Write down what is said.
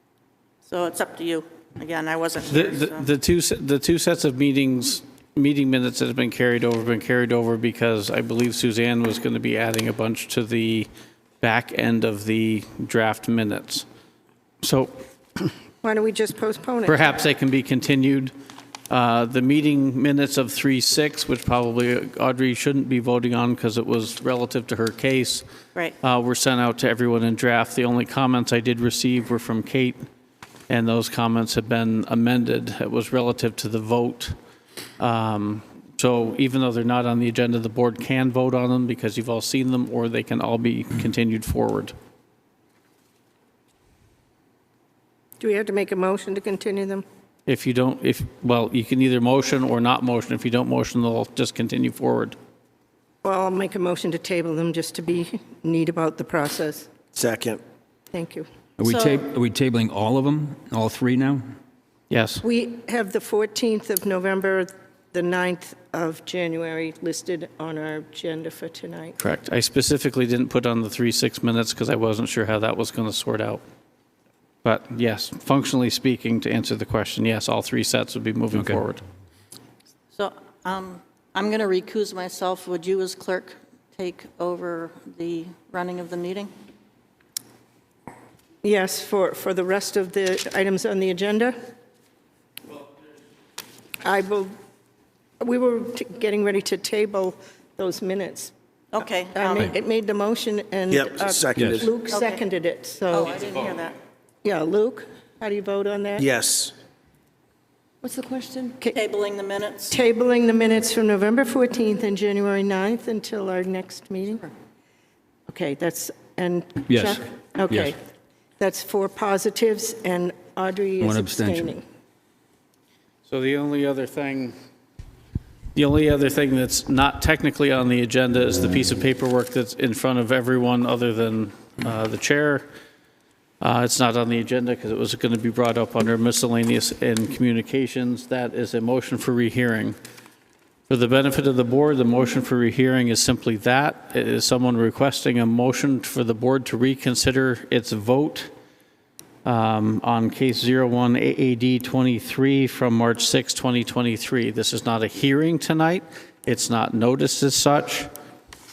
So it's up to you. Again, I wasn't the, here, the so- the two, se- the two sets of meetings, meeting minutes that have been carried over, been carried over because I believe Suzanne was going to be adding a bunch to the back end of the draft minutes. So Why don't we just postpone it? Perhaps they can be continued. Uh, The meeting minutes of 3-6, which probably Audrey shouldn't be voting on because it was relative to her case, Right. uh, were sent out to everyone in draft. The only comments I did receive were from Kate, and those comments have been amended. It was relative to the vote. Um, So even though they're not on the agenda, the board can vote on them because you've all seen them, or they can all be continued forward. Do we have to make a motion to continue them? If you don't, if, well, you can either motion or not motion. If you don't motion, they'll just continue forward. Well, I'll make a motion to table them just to be neat about the process. Second. Thank you. Are we So- tab- are we tabling all of them, all three now? Yes. We have the 14th of November, the 9th of January listed on our agenda for tonight. Correct. I specifically didn't put on the three, six minutes because I wasn't sure how that was going to sort out. But yes, functionally speaking, to answer the question, yes, all three sets would be moving Okay. forward. So um, I'm going to recuse myself. Would you, as clerk, take over the running of the meeting? Yes, for, for the rest of the items on the agenda? I will, we were t- getting ready to table those minutes. Okay. I um, ma- It made the motion and. Yep, uh, seconded. Luke Yes. seconded it, Oh, so, I didn't hear that. yeah, Luke, how do you vote on that? Yes. What's the question? Tabling the minutes? Tabling the minutes from November 14th and January 9th until our next meeting? Okay, that's, and Chuck? Yes. Okay. Yes. That's four positives, and Audrey is One abstention. abstaining. So the only other thing, the only other thing that's not technically on the agenda is the piece of paperwork that's in front of everyone other than uh, the chair. Uh, It's not on the agenda because it was going to be brought up under miscellaneous and communications. That is a motion for rehearing. For the benefit of the board, the motion for rehearing is simply that. It is someone requesting a motion for the board to reconsider its vote um, on case 01 AAD 23 from March 6, 2023. This is not a hearing tonight. It's not noticed as such.